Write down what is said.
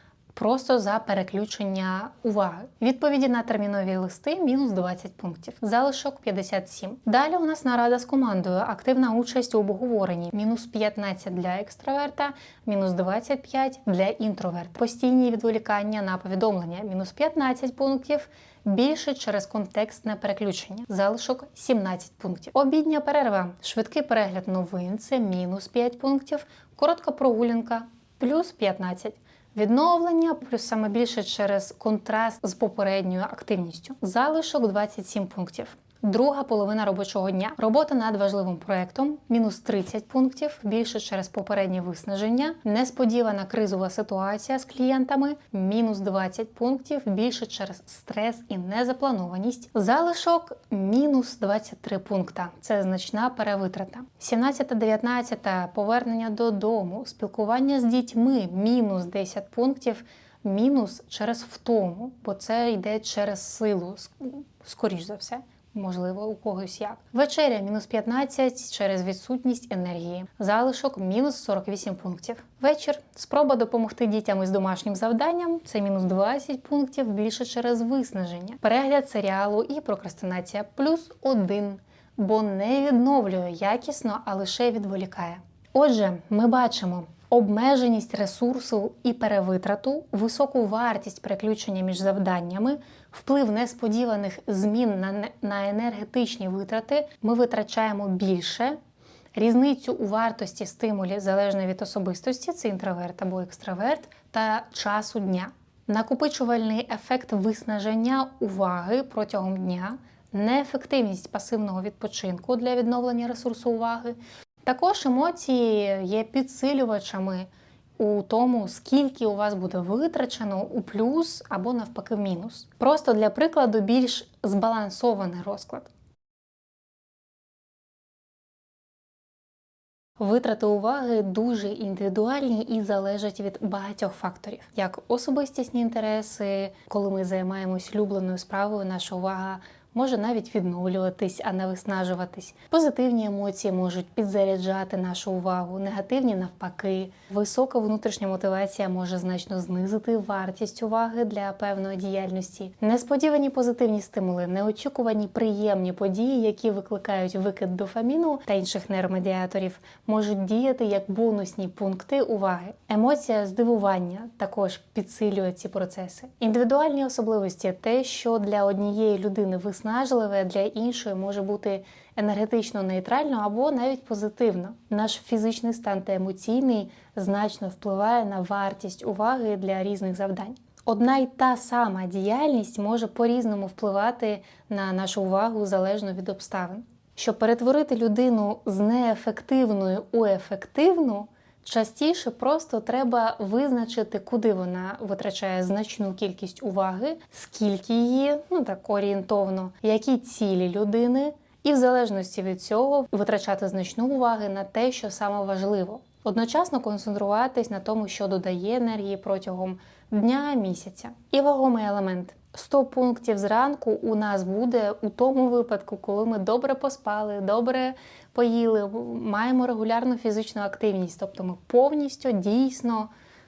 Просто за переключення уваги. Відповіді на термінові листи мінус 20 пунктів. Залишок 57. Далі у нас нарада з командою. Активна участь у обговоренні. Мінус 15 для екстраверта, мінус 25 для інтроверта. Постійні відволікання на повідомлення. Мінус 15 пунктів. Більше через контекстне переключення. Залишок 17 пунктів. Обідня перерва. Швидкий перегляд новин це мінус 5 пунктів. Коротка прогулянка плюс 15. Відновлення плюс саме більше через контраст з попередньою активністю. Залишок 27 пунктів. Друга половина робочого дня. Робота над важливим проектом мінус 30 пунктів, більше через попереднє виснаження. Несподівана кризова ситуація з клієнтами мінус 20 пунктів, більше через стрес і незапланованість. Залишок мінус 23 пункта. Це значна перевитрата. 17-19 повернення додому, спілкування з дітьми мінус 10 пунктів. Мінус через втому, бо це йде через силу, скоріш за все. Можливо, у когось як. Вечеря мінус 15 через відсутність енергії. Залишок мінус 48 пунктів. Вечір. Спроба допомогти дітям із домашнім завданням. Це мінус 20 пунктів більше через виснаження. Перегляд серіалу і прокрастинація плюс 1, бо не відновлює якісно, а лише відволікає. Отже, ми бачимо. Обмеженість ресурсу і перевитрату, високу вартість переключення між завданнями, вплив несподіваних змін на, на енергетичні витрати, ми витрачаємо більше. Різницю у вартості стимулів залежно від особистості, це інтроверт або екстраверт, та часу дня. Накопичувальний ефект виснаження уваги протягом дня, неефективність пасивного відпочинку для відновлення ресурсу уваги. Також емоції є підсилювачами у тому, скільки у вас буде витрачено у плюс або навпаки в мінус. Просто для прикладу більш збалансований розклад. Витрати уваги дуже індивідуальні і залежать від багатьох факторів, як особистісні інтереси, коли ми займаємось улюбленою справою, наша увага може навіть відновлюватись, а не виснажуватись. Позитивні емоції можуть підзаряджати нашу увагу, негативні навпаки. Висока внутрішня мотивація може значно знизити вартість уваги для певної діяльності. Несподівані позитивні стимули, неочікувані приємні події, які викликають викид дофаміну та інших нейромедіаторів, можуть діяти як бонусні пункти уваги. Емоція здивування також підсилює ці процеси. Індивідуальні особливості те, що для однієї людини виснажливе, для іншої може бути енергетично нейтрально або навіть позитивно. Наш фізичний стан та емоційний значно впливає на вартість уваги для різних завдань. Одна й та сама діяльність може по-різному впливати на нашу увагу залежно від обставин. Щоб перетворити людину з неефективної у ефективну, частіше просто треба визначити, куди вона витрачає значну кількість уваги, скільки її, ну так орієнтовно, які цілі людини, і в залежності від цього витрачати значну уваги на те, що саме важливо. Одночасно концентруватись на тому, що додає енергії протягом дня, місяця. І вагомий елемент. 100 пунктів зранку у нас буде у тому випадку, коли ми добре поспали, добре поїли, маємо регулярну фізичну активність, тобто ми повністю дійсно